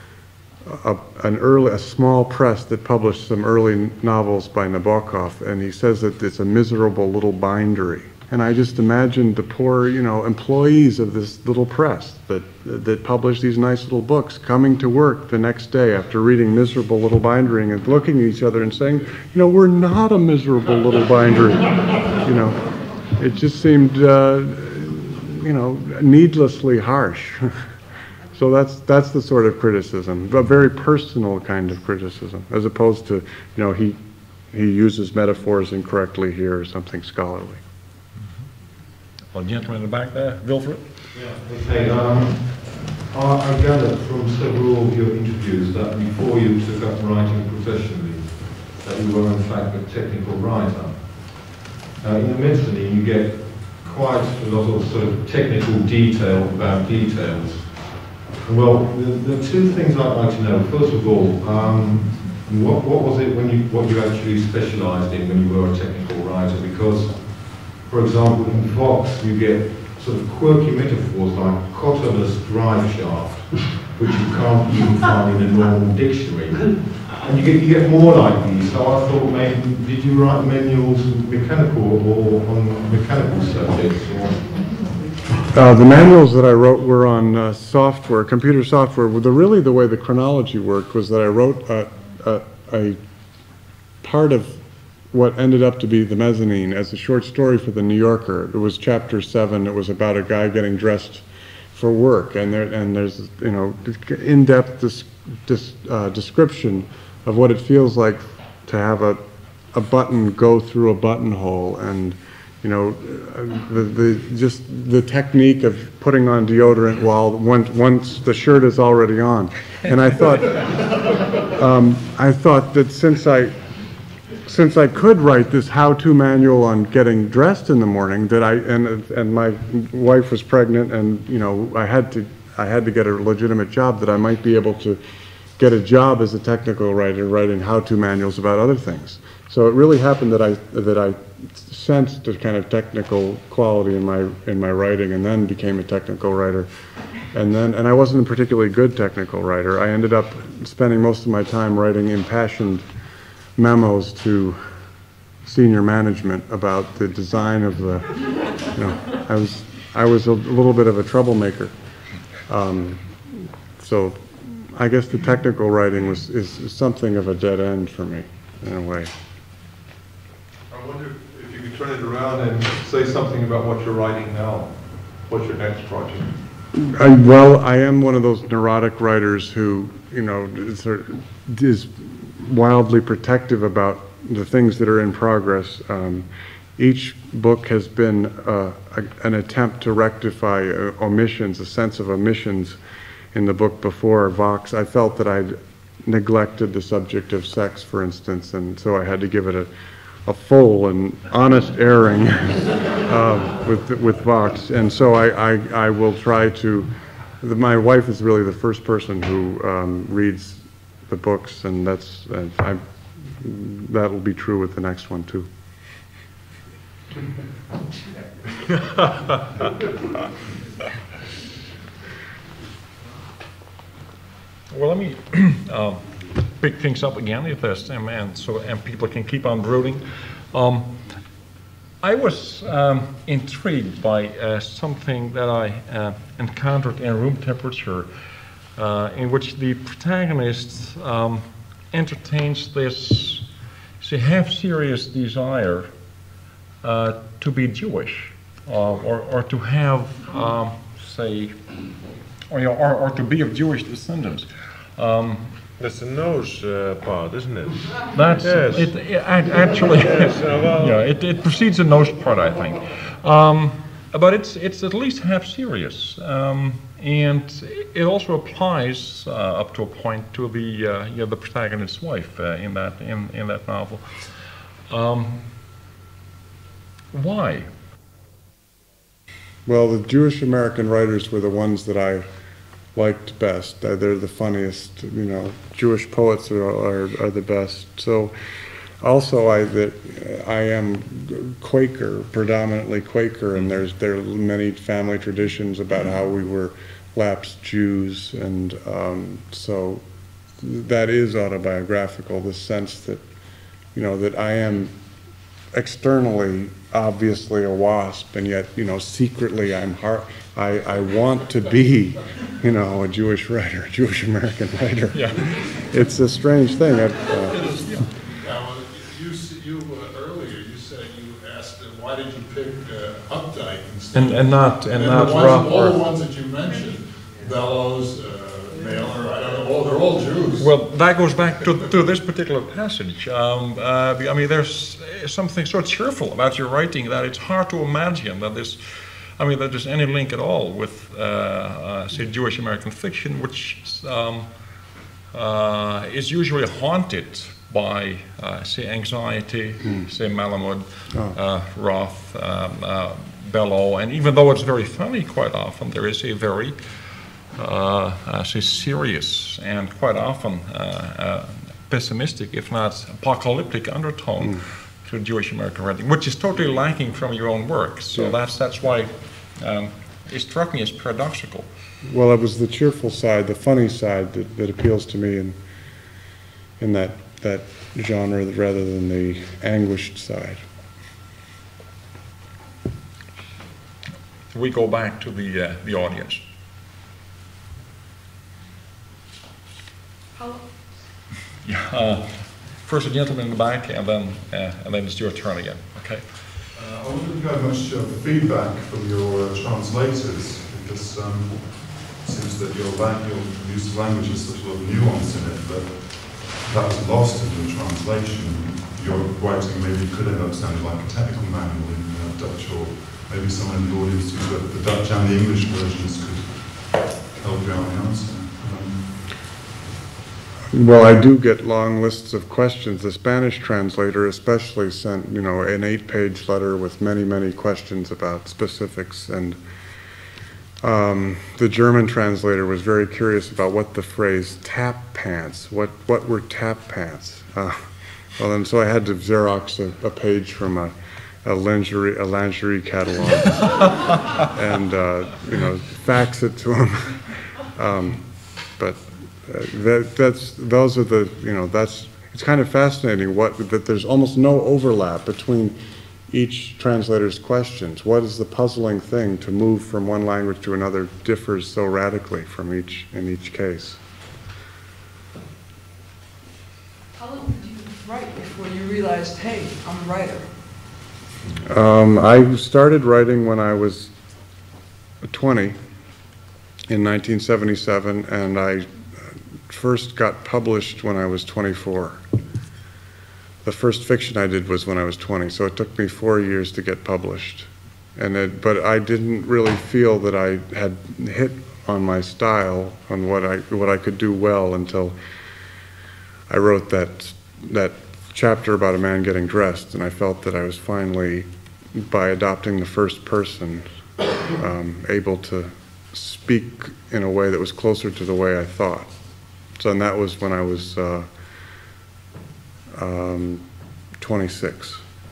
a, an early, a small press that published some early novels by Nabokov, and he says that it's a miserable little bindery. And I just imagined the poor, you know, employees of this little press that that published these nice little books coming to work the next day after reading miserable little bindering and looking at each other and saying, you know, we're not a miserable little bindery. You know, it just seemed, uh, you know, needlessly harsh. So that's, that's the sort of criticism, a very personal kind of criticism, as opposed to, you know, he, he uses metaphors incorrectly here or something scholarly. Well, gentleman in the back there, Wilfred? Okay, um, I, I gather from several of your interviews that before you took up writing professionally, that you were in fact a technical writer. Uh, in the mezzanine, you get quite a lot of sort of technical detail about details. Well, the, the two things I'd like to know, first of all, um, what, what was it when you, what you actually specialised in when you were a technical writer? Because, for example, in Vox, you get sort of quirky metaphors like cotterless drive shaft, which you can't even find in a normal dictionary. And you get, you get more like these. So I thought, maybe, did you write manuals mechanical or on mechanical subjects? Uh, the manuals that I wrote were on uh, software, computer software. The, really, the way the chronology worked was that I wrote a, a, a part of what ended up to be the mezzanine as a short story for the New Yorker. It was chapter seven. It was about a guy getting dressed for work, and there and there's you know in-depth dis, dis, uh, description of what it feels like to have a a button go through a buttonhole and you know, the, the, just the technique of putting on deodorant while once, once the shirt is already on. And I thought, um, I thought that since I, since I could write this how-to manual on getting dressed in the morning, that I, and, and my wife was pregnant and, you know, I had to, I had to get a legitimate job, that I might be able to get a job as a technical writer, writing how-to manuals about other things. So it really happened that I, that I sensed a kind of technical quality in my, in my writing and then became a technical writer. And then, and I wasn't a particularly good technical writer. I ended up spending most of my time writing impassioned memos to senior management about the design of the, you know, I was, I was a little bit of a troublemaker. Um, so I guess the technical writing was, is something of a dead end for me, in a way. I wonder if you could turn it around and say something about what you're writing now. What's your next project? I, well, I am one of those neurotic writers who, you know, is, is wildly protective about the things that are in progress. Um, each book has been uh, a, an attempt to rectify uh, omissions, a sense of omissions in the book before Vox. I felt that I'd neglected the subject of sex, for instance, and so I had to give it a, a full and honest airing uh, with with Vox. And so I, I, I will try to. The, my wife is really the first person who um, reads the books, and that's uh, I, that'll be true with the next one too. well, let me um, pick things up again if there's and, and so and people can keep on brooding. Um, I was um, intrigued by uh, something that I uh, encountered in room temperature uh, in which the protagonist um, entertains this say, half serious desire uh, to be Jewish uh, or, or to have, um, say, or, you know, or, or, to be of Jewish descendants. Um, that's the nose uh, part, isn't it? That's yes. it, it, actually. yes, uh, well. yeah, it, it precedes the nose part, I think. Um, but it's it's at least half serious. Um, and it also applies uh, up to a point to the uh, you know, the protagonist's wife uh, in that in, in that novel. Um, why? Well, the Jewish American writers were the ones that I liked best. They're the funniest. You know, Jewish poets are, are, are the best. So, also I that I am Quaker, predominantly Quaker, and there's there are many family traditions about how we were lapsed Jews, and um, so that is autobiographical. The sense that you know that I am externally obviously a WASP, and yet you know secretly I'm hard. I, I want to be, you know, a Jewish writer, a Jewish American writer. Yeah. It's a strange thing. uh, why did you pick uh, Updike instead? And, and not and, and not the ones, All the ones that you mentioned Bellows, uh, Mailer, I don't know, oh, they're all Jews. Well, that goes back to, to this particular passage. Um, uh, I mean, there's something so cheerful about your writing that it's hard to imagine that this, I mean, that there's any link at all with, uh, uh, say, Jewish American fiction, which um, uh, is usually haunted by, uh, say, anxiety, mm. say, Malamud, oh. Roth, um, Bellow, and even though it's very funny quite often, there is a very uh, say, serious and quite often uh, uh, pessimistic, if not apocalyptic undertone mm. to Jewish American writing, which is totally lacking from your own work. So yeah. that's that's why um, it struck me as paradoxical. Well, it was the cheerful side, the funny side that, that appeals to me in in that that genre rather than the anguished side. We go back to the uh, the audience. Yeah, uh, first a gentleman in the back, and then uh, and then it's your turn again. Okay. Uh, I wonder if you had much uh, feedback from your uh, translators, because um, it seems that your, your use of language has such a lot of nuance in it that that was lost in the translation. Your writing maybe could end up sounding like a technical manual in uh, Dutch, or maybe someone in the audience who's got the Dutch and the English versions could help you out the answer. Well, I do get long lists of questions. The Spanish translator especially sent, you know, an eight-page letter with many, many questions about specifics. And um, the German translator was very curious about what the phrase "tap pants," what what were tap pants. Uh, well, and so I had to Xerox a, a page from a, a lingerie a lingerie catalog and uh, you know fax it to him. Um, but that, that's those are the you know that's it's kind of fascinating what that there's almost no overlap between each translator's questions. What is the puzzling thing to move from one language to another differs so radically from each in each case. How long did you write before you realized, hey, I'm a writer? Um, I started writing when I was 20 in 1977, and I first got published when I was 24. The first fiction I did was when I was 20, so it took me four years to get published. And it, but I didn't really feel that I had hit on my style, on what I what I could do well until I wrote that that chapter about a man getting dressed, and I felt that I was finally, by adopting the first person, um, able to speak in a way that was closer to the way I thought. So, and that was when I was uh, um, 26.